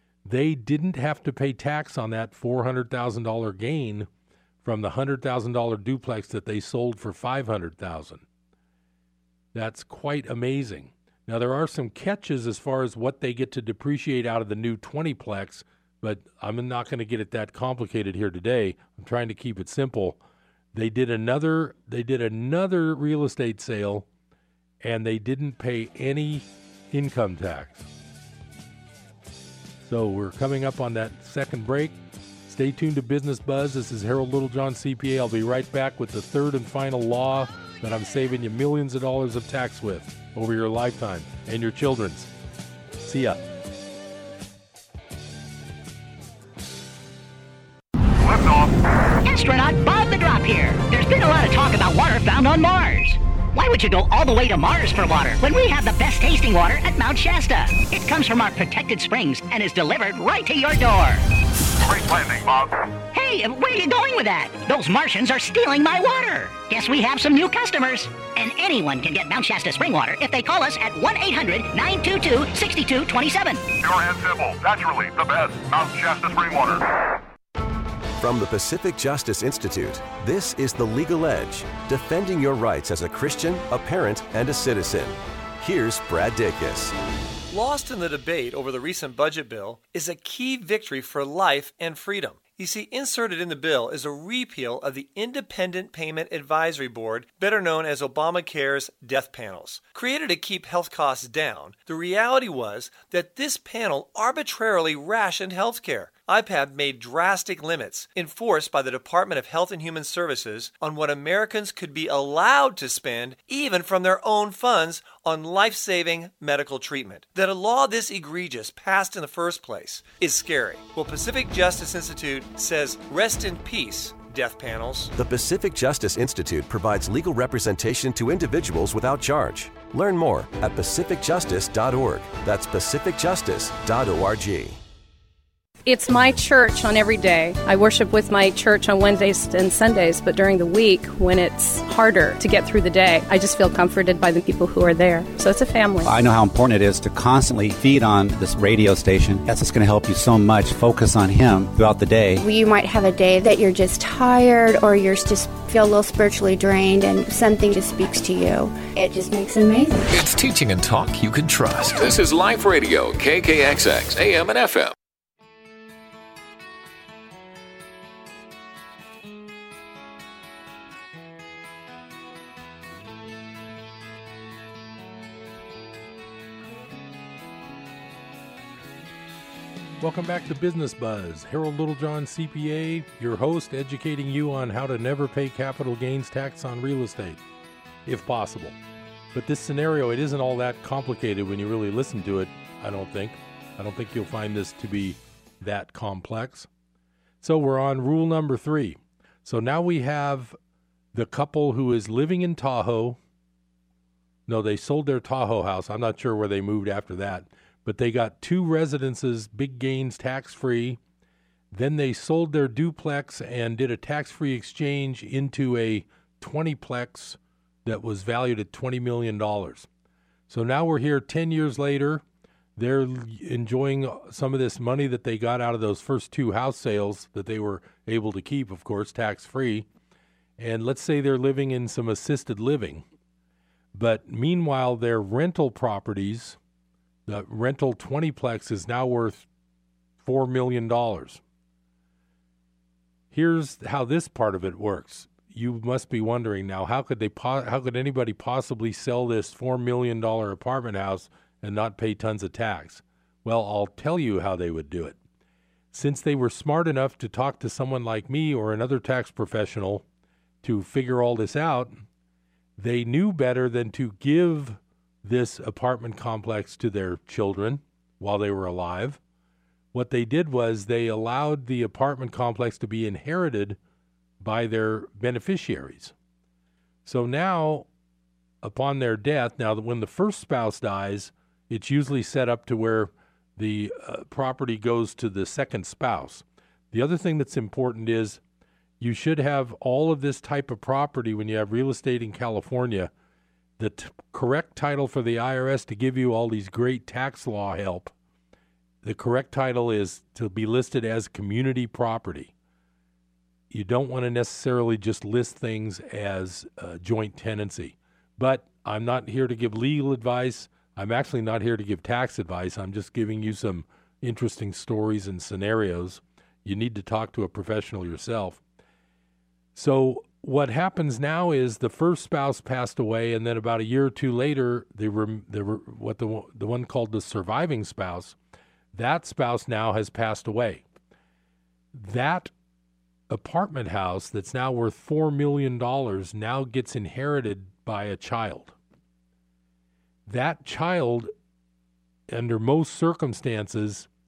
they didn't have to pay tax on that $400,000 gain from the $100,000 duplex that they sold for 500,000. That's quite amazing. Now there are some catches as far as what they get to depreciate out of the new 20plex, but I'm not going to get it that complicated here today. I'm trying to keep it simple. They did another they did another real estate sale and they didn't pay any income tax. So we're coming up on that second break. Stay tuned to Business Buzz. This is Harold Littlejohn, CPA. I'll be right back with the third and final law that I'm saving you millions of dollars of tax with over your lifetime and your children's. See ya. Astronaut Bob the Drop here. There's been a lot of talk about water found on Mars. Why would you go all the way to Mars for water when we have the best tasting water at Mount Shasta? It comes from our protected springs and is delivered right to your door. Great landing, Bob. Hey, where are you going with that? Those Martians are stealing my water. Guess we have some new customers. And anyone can get Mount Shasta spring water if they call us at 1 800 922 6227. Pure and simple, naturally the best Mount Shasta spring water. From the Pacific Justice Institute, this is The Legal Edge, defending your rights as a Christian, a parent, and a citizen. Here's Brad Dacus. Lost in the debate over the recent budget bill is a key victory for life and freedom. You see, inserted in the bill is a repeal of the Independent Payment Advisory Board, better known as Obamacare's death panels. Created to keep health costs down, the reality was that this panel arbitrarily rationed health care. IPAB made drastic limits enforced by the Department of Health and Human Services on what Americans could be allowed to spend, even from their own funds, on life saving medical treatment. That a law this egregious passed in the first place is scary. Well, Pacific Justice Institute says rest in peace. Death panels. The Pacific Justice Institute provides legal representation to individuals without charge. Learn more at pacificjustice.org. That's pacificjustice.org. It's my church on every day. I worship with my church on Wednesdays and Sundays, but during the week, when it's harder to get through the day, I just feel comforted by the people who are there. So it's a family. I know how important it is to constantly feed on this radio station. That's just going to help you so much focus on Him throughout the day. You might have a day that you're just tired or you're just feel a little spiritually drained and something just speaks to you. It just makes it amazing. It's teaching and talk you can trust. This is Life Radio, KKXX, AM and FM. Welcome back to Business Buzz. Harold Littlejohn, CPA, your host, educating you on how to never pay capital gains tax on real estate, if possible. But this scenario, it isn't all that complicated when you really listen to it, I don't think. I don't think you'll find this to be that complex. So we're on rule number three. So now we have the couple who is living in Tahoe. No, they sold their Tahoe house. I'm not sure where they moved after that but they got two residences, big gains tax free. Then they sold their duplex and did a tax free exchange into a 20plex that was valued at $20 million. So now we're here 10 years later. They're enjoying some of this money that they got out of those first two house sales that they were able to keep, of course, tax free. And let's say they're living in some assisted living. But meanwhile, their rental properties, the rental 20plex is now worth $4 million. Here's how this part of it works. You must be wondering now how could they po- how could anybody possibly sell this 4 million dollar apartment house and not pay tons of tax? Well, I'll tell you how they would do it. Since they were smart enough to talk to someone like me or another tax professional to figure all this out, they knew better than to give this apartment complex to their children while they were alive. What they did was they allowed the apartment complex to be inherited by their beneficiaries. So now, upon their death, now when the first spouse dies, it's usually set up to where the uh, property goes to the second spouse. The other thing that's important is you should have all of this type of property when you have real estate in California, the t- correct title for the IRS to give you all these great tax law help. The correct title is to be listed as community property you don't want to necessarily just list things as uh, joint tenancy. But I'm not here to give legal advice. I'm actually not here to give tax advice. I'm just giving you some interesting stories and scenarios. You need to talk to a professional yourself. So, what happens now is the first spouse passed away, and then about a year or two later, the, the what the the one called the surviving spouse, that spouse now has passed away. That apartment house that's now worth $4 million now gets inherited by a child. That child, under most circumstances,